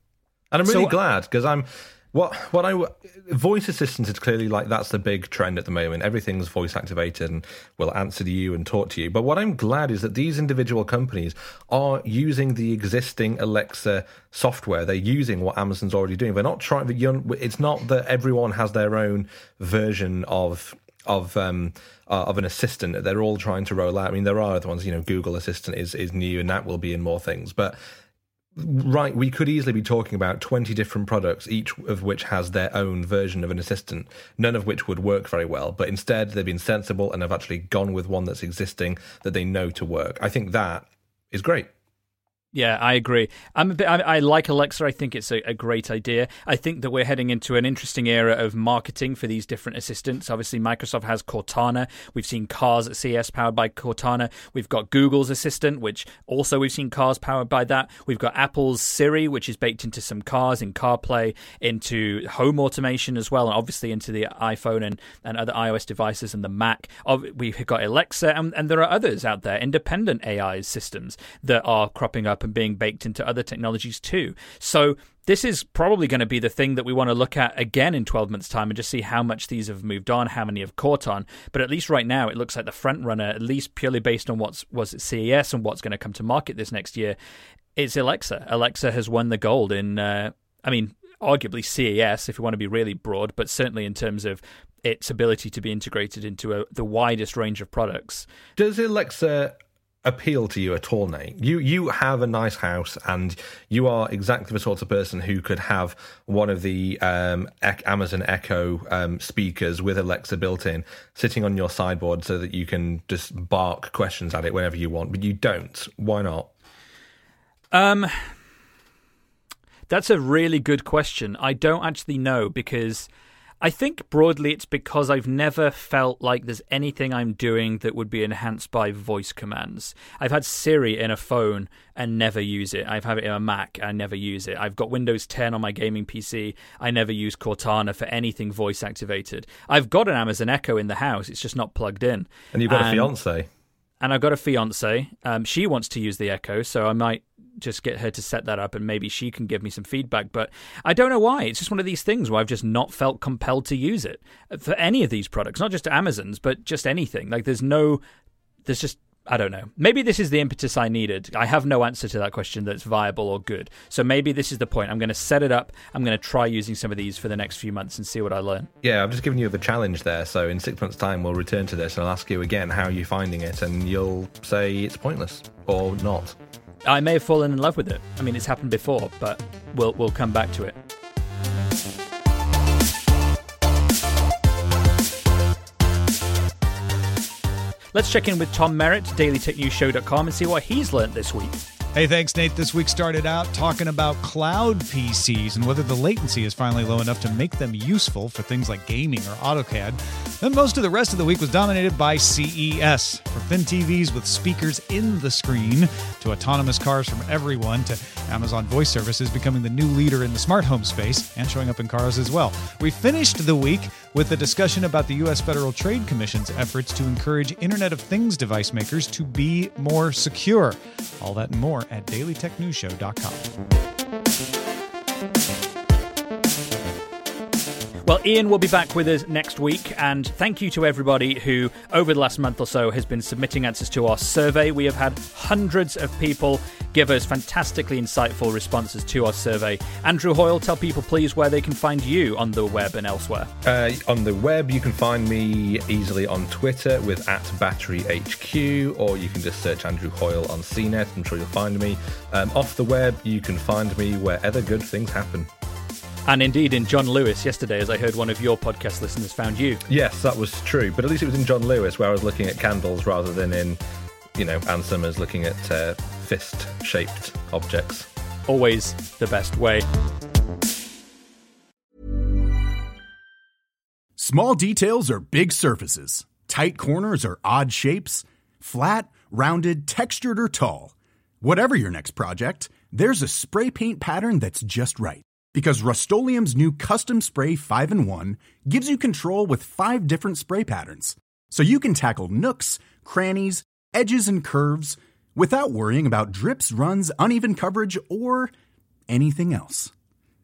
And I'm really so, glad because I'm what what I voice assistants is clearly like that's the big trend at the moment. Everything's voice activated and will answer to you and talk to you. But what I'm glad is that these individual companies are using the existing Alexa software. They're using what Amazon's already doing. They're not trying. It's not that everyone has their own version of of um, uh, of an assistant that they're all trying to roll out. I mean, there are other ones. You know, Google Assistant is is new, and that will be in more things. But right, we could easily be talking about 20 different products, each of which has their own version of an assistant, none of which would work very well. But instead, they've been sensible and have actually gone with one that's existing that they know to work. I think that is great. Yeah, I agree. I'm a bit. I, I like Alexa. I think it's a, a, great idea. I think that we're heading into an interesting era of marketing for these different assistants. Obviously, Microsoft has Cortana. We've seen cars at CES powered by Cortana. We've got Google's Assistant, which also we've seen cars powered by that. We've got Apple's Siri, which is baked into some cars in CarPlay, into home automation as well, and obviously into the iPhone and, and other iOS devices and the Mac. We've got Alexa, and, and there are others out there, independent AI systems that are cropping up and being baked into other technologies too. So this is probably going to be the thing that we want to look at again in 12 months' time and just see how much these have moved on, how many have caught on. But at least right now, it looks like the front runner, at least purely based on what's was at CES and what's going to come to market this next year, it's Alexa. Alexa has won the gold in, uh, I mean, arguably CES if you want to be really broad, but certainly in terms of its ability to be integrated into a, the widest range of products. Does Alexa appeal to you at all, Nate? You you have a nice house, and you are exactly the sort of person who could have one of the um, Amazon Echo um, speakers with Alexa built in, sitting on your sideboard, so that you can just bark questions at it whenever you want. But you don't. Why not? Um, that's a really good question. I don't actually know because I think broadly it's because I've never felt like there's anything I'm doing that would be enhanced by voice commands. I've had Siri in a phone and never use it. I've had it in a Mac and never use it. I've got Windows 10 on my gaming PC. I never use Cortana for anything voice activated. I've got an Amazon Echo in the house. It's just not plugged in. And you've got and, a fiance. And I've got a fiance. Um, she wants to use the Echo, so I might just get her to set that up and maybe she can give me some feedback. But I don't know why. It's just one of these things where I've just not felt compelled to use it for any of these products, not just Amazon's, but just anything. Like there's no, there's just, I don't know. Maybe this is the impetus I needed. I have no answer to that question that's viable or good. So maybe this is the point. I'm going to set it up. I'm going to try using some of these for the next few months and see what I learn. Yeah, I've just given you the challenge there. So in six months' time, we'll return to this and I'll ask you again how are you finding it, and you'll say it's pointless or not. I may have fallen in love with it. I mean, it's happened before, but we'll we'll come back to it. Let's check in with Tom Merritt, dailytechnewsshow.com, and see what he's learned this week. Hey, thanks, Nate. This week started out talking about cloud PCs and whether the latency is finally low enough to make them useful for things like gaming or AutoCAD. Then most of the rest of the week was dominated by CES, from thin TVs with speakers in the screen to autonomous cars from everyone to Amazon Voice Services becoming the new leader in the smart home space and showing up in cars as well. We finished the week with a discussion about the U.S. Federal Trade Commission's efforts to encourage Internet of Things device makers to be more secure. All that and more at dailytechnewsshow.com. Well, Ian will be back with us next week, and thank you to everybody who, over the last month or so, has been submitting answers to our survey. We have had hundreds of people give us fantastically insightful responses to our survey. Andrew Hoyle, tell people please where they can find you on the web and elsewhere. Uh, on the web, you can find me easily on Twitter with at BatteryHQ, or you can just search Andrew Hoyle on CNET. I'm sure you'll find me. Um, off the web, you can find me wherever good things happen. And indeed, in John Lewis yesterday, as I heard one of your podcast listeners found you. Yes, that was true. But at least it was in John Lewis where I was looking at candles rather than in, you know, Ann Summers looking at uh, fist shaped objects. Always the best way. Small details are big surfaces, tight corners are odd shapes, flat, rounded, textured, or tall. Whatever your next project, there's a spray paint pattern that's just right because Rust-Oleum new Custom Spray 5 and 1 gives you control with five different spray patterns, so you can tackle nooks, crannies, edges, and curves without worrying about drips, runs, uneven coverage, or anything else.